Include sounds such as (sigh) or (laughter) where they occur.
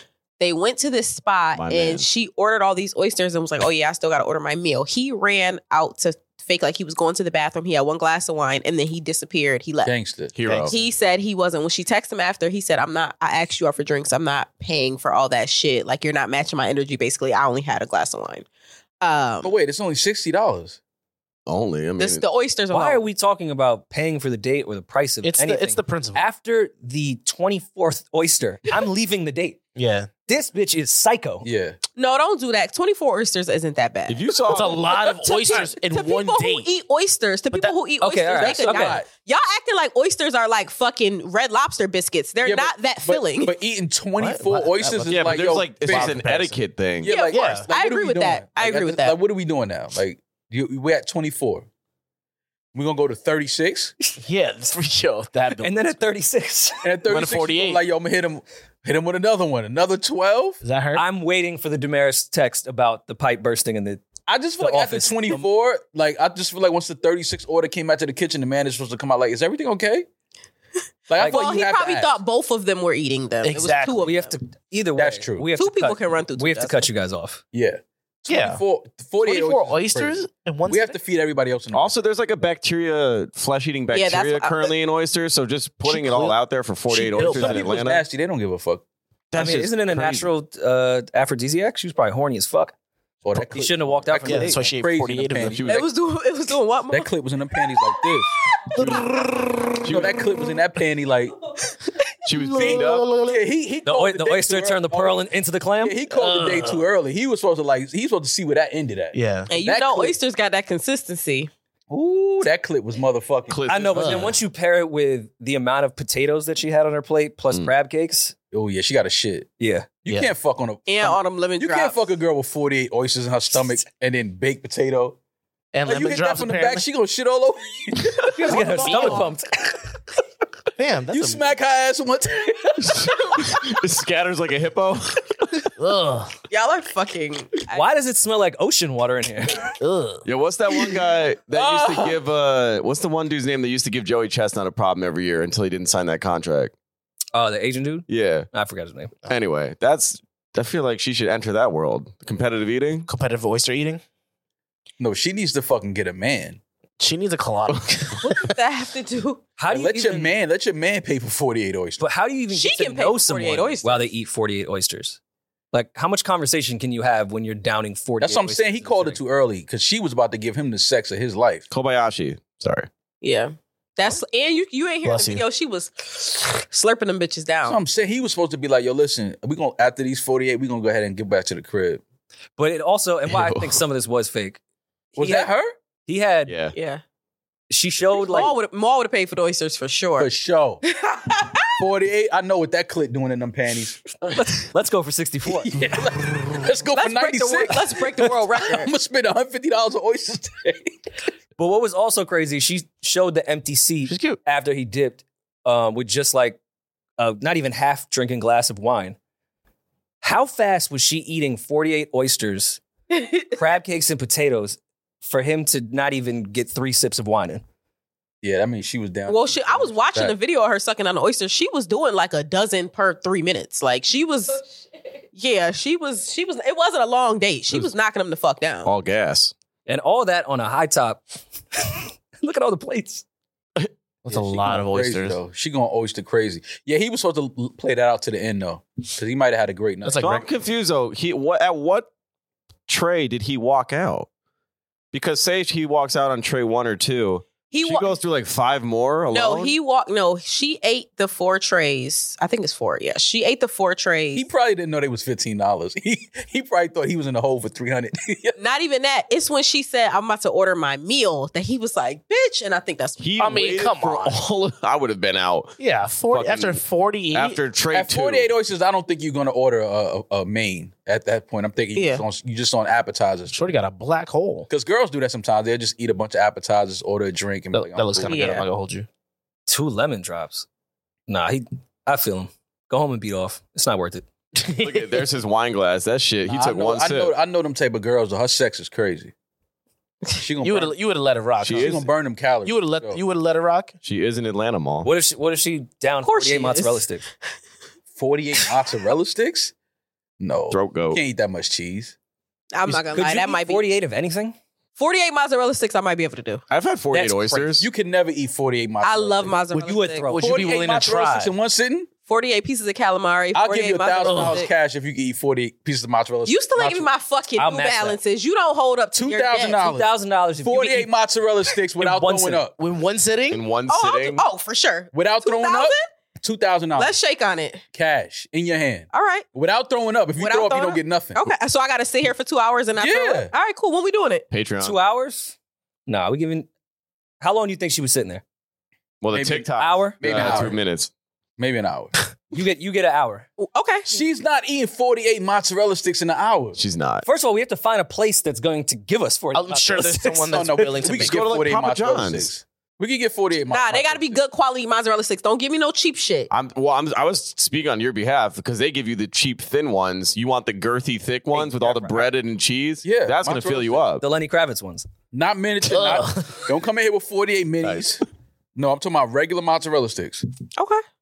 They went to this spot My and man. she ordered all these oysters and was like, "Oh yeah, I still got to order my meal." He ran out to fake like he was going to the bathroom. He had one glass of wine and then he disappeared. He left. gangster. Hero. He said he wasn't. When she texted him after, he said, "I'm not. I asked you out for drinks. I'm not paying for all that shit. Like you're not matching my energy. Basically, I only had a glass of wine." But Um, wait, it's only sixty dollars. Only. I mean, this the oysters. Why alone. are we talking about paying for the date or the price of it's anything? the it's the principle. After the 24th oyster, I'm leaving the date. Yeah, This bitch is psycho. Yeah, No, don't do that. Twenty four oysters isn't that bad. if you saw it's a lot of oysters in to one people date. who eat oysters, to people who eat okay, oysters, all right, they could okay. not. Y'all acting like oysters are like fucking red lobster biscuits. They're Yeah, but- not that but, filling. But eating twenty What? four What? oysters is yeah, but like there's yo, like this big- is an etiquette thing. Yeah, Yeah, like, of yeah. course. Like, I what are agree we with doing? that. I Like, agree at this- with that. Like, what are we doing now? Like, you, we're at twenty four. We're gonna go to thirty six yeah, that's- yo, that And then at 36, and at We're thirty going to six. 48. Like, yo, I'm gonna hit him, hit him with another one, another twelve. is that her? I'm waiting for the Damaris text about the pipe bursting and the. I just feel The like office. after 24, like I just feel like once the 36 order came out to the kitchen, the man is supposed to come out like, "Is everything okay?" Like, I feel well, like you he have to probably ask. thought both of them were eating them. Exactly. It was two of We have them. to either way. That's true. We have Two to people cut- can run through two We have to cut dozen. you guys off. yeah, yeah, 4 48 24 is oysters crazy. in one. We have to feed everybody else in the Also, there's like a bacteria, flesh-eating Yeah, that's bacteria what I- currently in oysters. So just putting it all clear- out there for 48 built oysters Some in people's Atlanta. nasty. They don't give a fuck. That's I mean, just isn't it a crazy. natural uh, aphrodisiac? She was probably horny as fuck. Oh, that He clip, shouldn't have walked out That from yeah, the clip- date. that's why she ate Crazy 48 in the of panties. them. She was It was doing. (laughs) It was doing what? that clip was in her panties like this. She was- that clip was in that panty like. She was beat (laughs) up. Yeah, he he The, called oy- the date oyster too turned the early. pearl in- into the clam. Yeah, he called the day too early. He was supposed to like. He was supposed to see where that ended at. yeah, and you that know, clip- oysters got that consistency. Ooh, that clip was motherfucking. Cliff Uh, I know, is- but then once you pair it with the amount of potatoes that she had on her plate plus Mm. crab cakes, Oh yeah, she got a shit. yeah, You Yeah. can't fuck on a. And all them lemon You drops. can't fuck a girl with 48 oysters in her stomach and then baked potato. and Like, you lemon hit that drops from the apparently. back, she gonna shit all over you. you guys get her Hold stomach on. pumped. Damn, that's you a, smack her ass one time. it scatters like a hippo. Ugh, Y'all are fucking. Why does it smell like ocean water in here? (laughs) ugh. Yo, what's that one guy that used to give? Uh, what's the one dude's name that used to give Joey Chestnut a problem every year until he didn't sign that contract? Oh, the Asian dude. Yeah. I forgot his name. Anyway, that's. I feel like she should enter that world. Competitive eating. Competitive oyster eating. no, she needs to fucking get a man. She needs a colada. What does (laughs) that have to do? How do you let your even- man, let your man pay for 48 oysters. But how do you even She get to can pay know for 48 someone oysters. while they eat 48 oysters? Like, how much conversation can you have when you're downing 48 That's what I'm saying. He oysters in called a it too early because she was about to give him the sex of his life. Kobayashi. Sorry. Yeah. That's and you you ain't hearing Bless the you. video. She was slurping them That's bitches down. what I'm saying. He was supposed to be like, yo, listen, we gonna after these 48, we gonna go ahead and get back to the crib. drink? But it also, and why I Ew. (laughs) think some of this was fake. Was he that had, her? He had, Yeah. yeah, she showed like, Maul would Maul would have paid for the oysters for sure. For (laughs) sure. 48. I know what that clip doing in them panties. let's, let's go for 64. (laughs) Yeah, let's go Let's for break the 96. wor- let's break the I'm world record. gonna spend 150 dollars on oysters today. But what was also crazy, she showed the empty seat She's cute. after he dipped um, with just like a not even half drinking glass of wine. How fast was she eating 48 (laughs) oysters, crab cakes, and potatoes for him to not even get three sips of wine in? (laughs) Yeah, I mean she was down. Well, she, I was watching Back. the video of her sucking on the oyster. She was doing like a dozen per three minutes. Like she was, yeah, she was, she was. It wasn't a long date. She was knocking him the fuck down. All gas. (laughs) And all that on a high top. Look at all the plates. That's Yeah, a she lot of going crazy, oysters. though. She going oyster crazy. Yeah, he was supposed to l- play that out to the end though, because he might have had a great night. That's like so I'm rec- confused though. He what at what tray did he walk out? Because say he walks out on tray one or two, He she wa- goes through like five more alone. no, he walked. No, she ate the four trays. I think it's four. Yeah, she ate the four trays. he probably didn't know they was fifteen dollars. (laughs) He he probably thought he was in the hole for three hundred. (laughs) Not even that. It's when she said, "I'm about to order my meal." That he was like, "Bitch," and I think that's He I mean, waited come for on. All of- I would have been out yeah, 40, Fucking- after 48. after tray At two. forty (laughs) eight oysters, I don't think you're gonna order a, a, a main at that point. I'm thinking Yeah. you're, just on, you just on appetizers. Shorty got a black hole. Because girls do that sometimes. They'll just eat a bunch of appetizers, order a drink, and be That, like, that looks kind of good. Yeah. I'm not going to hold you. Two lemon drops. Nah, he. I feel him. Go home and beat off. It's not (laughs) worth it. Look at there's his wine glass. That shit. He Nah, I took know, one I sip. Know, I know them type of girls. though. Her sex is (laughs) crazy. She gonna You burn, would you would have let it rock. She huh? she is- gonna burn them calories. You would have So, let you would have let it rock. She is in Atlanta Mall. What if she? What if she down Of course forty eight she mozzarella is. sticks? forty (laughs) eight mozzarella sticks. No, Throat you goat. can't eat that much cheese. I'm not gonna Could lie. you That eat might be 48 of anything. 48 mozzarella sticks. I might be able to do. I've had 48 That's oysters. You can never eat forty eight I mozzarella. love sticks. mozzarella. Well, you would sticks. throw- Would you be 48 willing to mozzarella try? sticks in one sitting? 48 pieces of calamari. I'll 48 give you a mozzarella thousand dollars sticks. cash if you can eat forty pieces of mozzarella. You still ain't mozzarella- giving me my fucking I'll New match that. Balances. You don't hold up to your debt. $2,000. Two thousand dollars. forty eight mozzarella sticks without one throwing sitting. up. In one sitting? in one Oh, I'll do- sitting. oh, for sure. Without throwing up, 2,000? two thousand Let's dollars shake on it. cash in your hand. All right. Without throwing up, if you Without throw up, you throwing don't up? get nothing. Okay. So I got to sit here for two hours and I throw Yeah. up? All right, cool. When we doing it? Patreon. Two hours? Nah, we giving. How long do you think she was sitting there? well, the Maybe- TikTok. Hour. Maybe uh, an hour. two minutes. Maybe an hour. (laughs) You get you get an hour. Okay. She's not eating 48 mozzarella sticks in an hour. She's not. First of all, we have to find a place that's going to give us forty. I'm sure mozzarella there's someone sticks. that's willing to we make could go get to, like, 48 Papa mozzarella John's. sticks. We could get 48 Nah, they got to be mozzarella good quality mozzarella sticks. Don't give me no cheap shit. I'm well. I'm, I was speaking on your behalf because they give you the cheap thin ones. You want the girthy thick ones with all the breaded and cheese. Yeah, that's gonna fill mozzarella you (laughs) up. the Lenny Kravitz ones. sticks. Not miniature. Not, (laughs) don't come in here with 48 minis. Nice. No, I'm talking about regular mozzarella sticks. Okay.